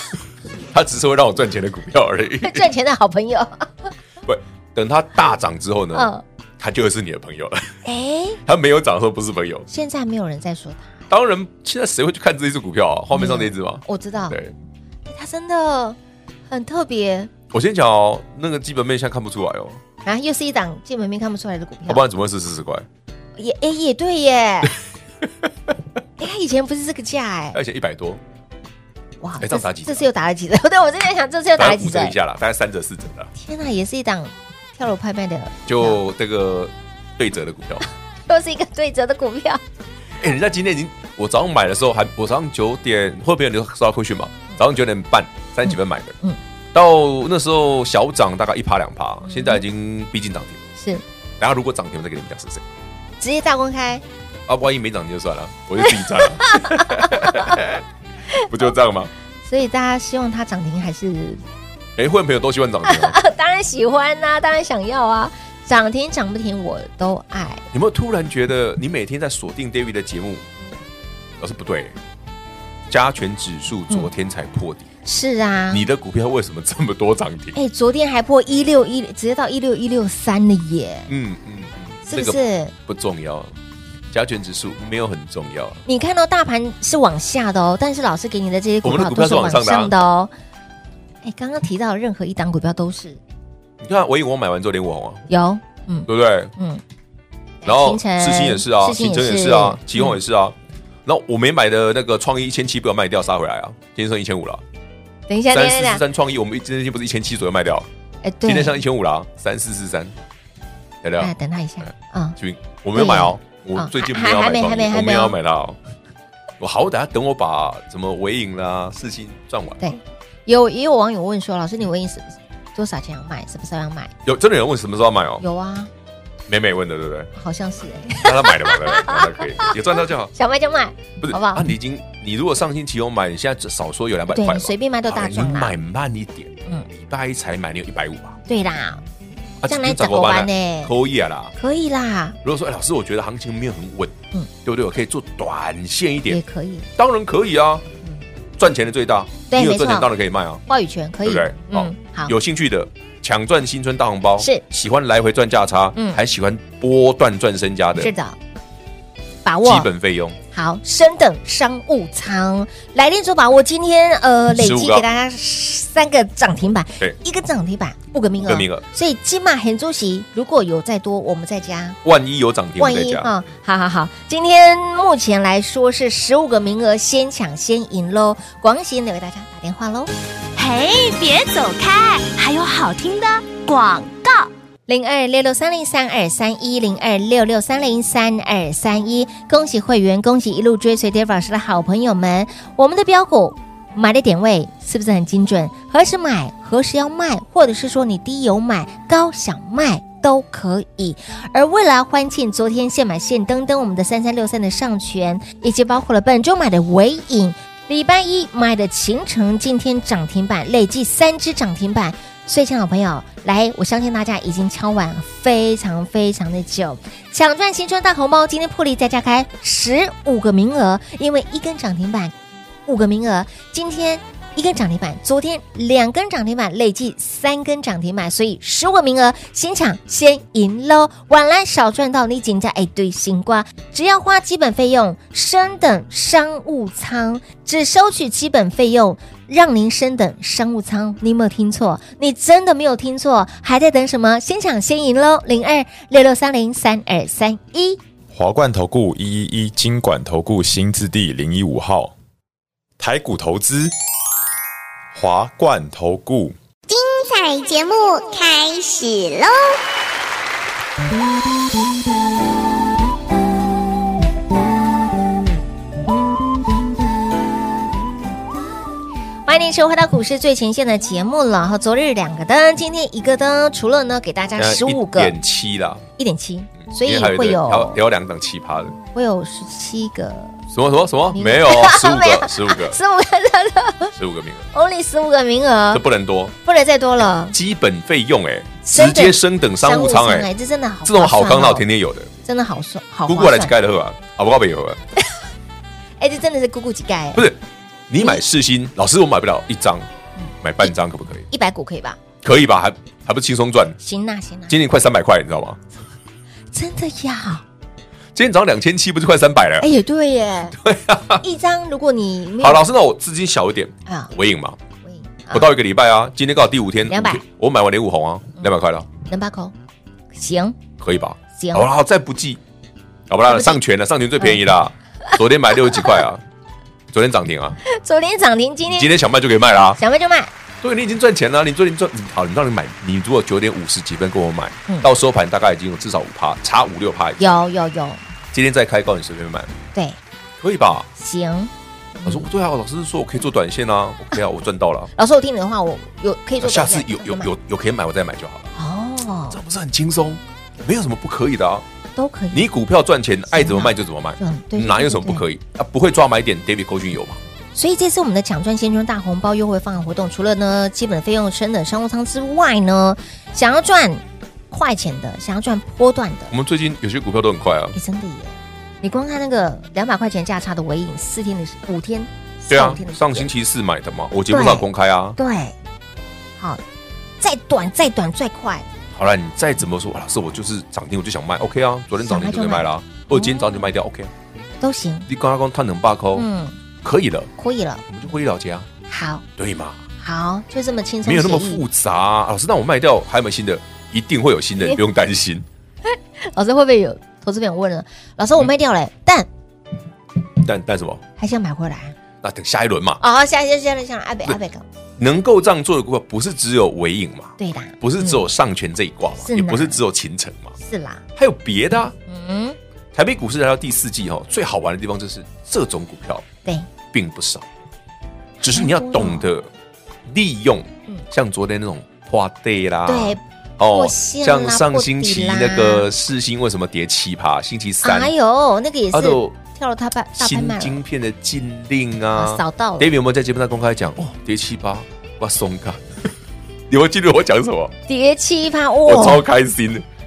他只是会让我赚钱的股票而已。赚钱的好朋 友，不，等它大涨之后呢嗯，它就会是你的朋友了。 哎，它没有涨的时候不是朋友。现在没有人在说他，当然，现在谁会去看这一只股票啊？画面上这一只吗？我知道，哎对，他真的很特别我先讲哦，那个基本面现在看不出来哦，啊，又是一档基本面看不出来的股要不票，然怎么会是四十块？也哎、也对耶， 哎、他以前不是这个价哎、而且一百多，哇，哎这样打几折这次又打了几折？ 对，我正在想这次又打大了概几五折折？一下啦，大概三折四折啦，天哪、也是一档跳楼拍卖的，就嗯这个对折的股票。 又是一个对折的股票，哎，人家今天已经，我早上买的时候还，我早上九点，会不会有人收到快讯嘛？早上九点半三十几分买的，嗯嗯，到那时候小涨大概一趴两趴，现在已经逼近涨停了。是然后如果涨停，我再给你们讲是谁。直接大公开，啊，万一没涨就算了，我就自己赚了， 不就这样吗？ 所以大家希望它涨停还是哎、会员朋友都喜欢涨停、哦，当然喜欢呐、当然想要啊，涨停涨不停我都爱。有没有突然觉得你每天在锁定 David 的节目，老师不对？加权指数昨天才破底，是啊，你的股票为什么这么多涨停？哎、昨天还破一六一，直接到一六一六三了耶，嗯嗯嗯，是不这是？个不重要，加权指数没有很重要。你看到大盘是往下的哦，但是老师给你的这些股我们票的股都票是是往往上的啊上的哦。哎、刚刚提到任何一档股票都是你看，唯一我买完之后连我红啊，有，嗯对不对？嗯，然后秦城世新也是啊，世新新也城也是嗯是啊，奇宏也是啊。然后我没买的那个创意一千七不要卖掉，杀回来啊，今天剩一千五了啊。等一下，等三一下，等四四一下，三创意，我们今天不是一千七左右卖掉，哎、今天上对，一啊千五啦，三四四三，对不哎，对？等他一下，嗯，去，我没有买哦，我嗯最近还没有还买没创还没哦意，还我没没有有买到。我好歹等我把什么尾影啦、四星赚完。对，有也有网友问说，老师你唯一是多少钱要卖，什么时候要卖？有真的有人问什么时候要买哦？有啊，美美问的，对不对？好像是哎，那他买了嘛，对不对？那可以，有赚到就好。想卖就卖，不是，好不好啊，你已经，你如果上星期有买，你现在只少说有两百对块嘛，你随便卖都大啊你赚啦买慢一点，嗯礼拜一才买，你有一百五吧？对啦，啊这样来你怎找么我办玩呢？呢？可以啊啦。可以啦，如果说，哎，老师，我觉得行情没有很稳，嗯嗯，对不对？我可以做短线一也点，可以，当然可以啊嗯，赚钱的最大，对你有没赚钱错当然可以卖啊。话语权可对以不对，？嗯，好，有兴趣的抢赚新春大红包，是喜欢来回赚价差，嗯还喜欢波段赚身家的，是的，把握基本费用好，升等商务舱来电做把握，今天呃累15计个给大家三个涨停板对，一个涨停板，五个名五额，个名额所以金马很主席如果有再多，我们再加。万一有涨停，我万们再一加。啊、好好好，今天目前来说是十五个名额，先抢先赢喽！广喜留给大家打电话喽。嘿，别走开，还有好听的广告。零二六六三零三二三一零二六六三零三二三一，恭喜会员，恭喜一路追随 d a v i 老师的好朋友们。我们的标股买的点位是不是很精准？何时买，何时要卖，或者是说你低有买，高想卖都可以。而未来欢庆昨天现买现登登我们的三三六三的上权，以及包括了本周买的尾影。礼拜一买的秦城今天涨停板，累计三只涨停板，所以，亲爱的朋友，来，我相信大家已经敲碗非常非常的久，抢赚新春大红包，今天破例再加开十五个名额，因为一根涨停板，五个名额，今天。一根涨停板，昨天两根涨停板，累计三根涨停板，所以十五个名额，先抢先赢喽！晚来少赚到你紧加哎对新瓜，只要花基本费用升等商务舱，只收取基本费用，让您升等商务舱。你有没有听错？你真的没有听错，还在等什么？先抢先赢喽！零二六六三零三二三一。华冠投顾一一一金管投顾新字第零一五号，台股投资，华冠投顾。彩节目开始喽！欢迎您收回到股市最前线的节目了。哈，昨日两个灯，今天一个灯，除了呢给大家十五个呃点七啦，一点七，所以因为还一个会调有调两档奇葩的，会有十七个，什么什么什么你 没有啊十五个，十五个，十五个 十五个名额， ，only 十五个名这额，不能多，不能再多了。基本费用哎，升直等接升等商务舱哎，这真的好划算哦，这种好康到天天有的，真的好算，好姑划姑来算几。盖的喝啊，好不好？有啊，哎，这真的是咕咕鸡盖，不是你买世新，老师我买不了一张，嗯买半张可不可以？一百股可以吧？可以吧？还还不轻松赚？行啦，行啦，今年快三百块，你知道吗？真的呀？今天早上两千七，不是快三百了哎？也对 耶，一张如果你没有啊好，老师，那我资金小一点，啊，我赢嘛，我也不到一个礼拜啊，今天刚好第五天， 200五天我买完连五红啊，嗯两百块了，能把口，行可以吧？行，好啦，再不济，好不啦，上权了，上权最便宜啦，嗯 昨天买六十几块啊，昨天涨停啊，昨天涨停，今你今天天想卖就可以卖啦。想卖就卖，对，你已经赚钱了，你最近赚，你好，你让你买，你如果九点五十几分跟我买嗯，到收盘大概已经有至少五趴，差五六趴，有有有，今天再开高，你随便买，对，可以吧？行。嗯我说对啊，老师说我可以做短线啊，OK 啊，我赚到了。老师，我听你的话，我有可以做嗯啊下短次线。可以有有吗有有可以买，我再买就好了，哦这，不是很轻松？没有什么不可以的啊！都可以。你股票赚钱，爱怎么卖就怎么卖嗯对，哪有什么不可以？啊，不会抓买点，David 扣讯有嘛？所以这次我们的抢赚新春大红包优惠方案活动，除了呢基本费用升等商务舱之外呢，想要赚快钱的，想要赚波段的，我们最近有些股票都很快啊，哎，真的耶！你光看那个两百块钱价差的尾影，四天的时五天，对啊四五天的时间，上星期四买的嘛，我节目上对公开啊。对，好，再短再短再快，好了，你再怎么说，哇老师我就是涨停我就想卖，OK 啊，昨天涨停就可以卖啦，嗯或者今天早上就卖掉，OK 啊。都行，你刚刚探冷霸扣，嗯，可以了，可以了，我们就会议了结啊，好，对嘛？嗯好，就这么轻松，没有那么复。杂啊。老师，那我卖掉还有没有新的？一定会有新哎的，你不用担心。老师会不会有投资朋友问了？老师，我卖掉了，嗯但但但什么？还是要买回来。那等下一轮嘛。哦，下下下下来，阿北阿北哥，能够这样做的股票，不是只有尾影嘛，对啦，不是只有上权这一卦嘛，嗯是也呢不是只有秦城嘛，是啦，还有别的、啊。嗯，台北股市来到第四季哈、哦，最好玩的地方就是这种股票对，并不少，只是你要懂得利用嗯，像昨天那种花 day 啦，对哦破，线啦像上星期破底啦那个世星为什么跌七趴？星期三啊哎呦，那个也是它的跳了他半大拍新卖了，晶片的禁令啊啊，扫到了 David 有没有在节目上公开讲？哦，跌七趴，哇松卡， 你会记得我讲什么？跌七趴，我超哇开心的。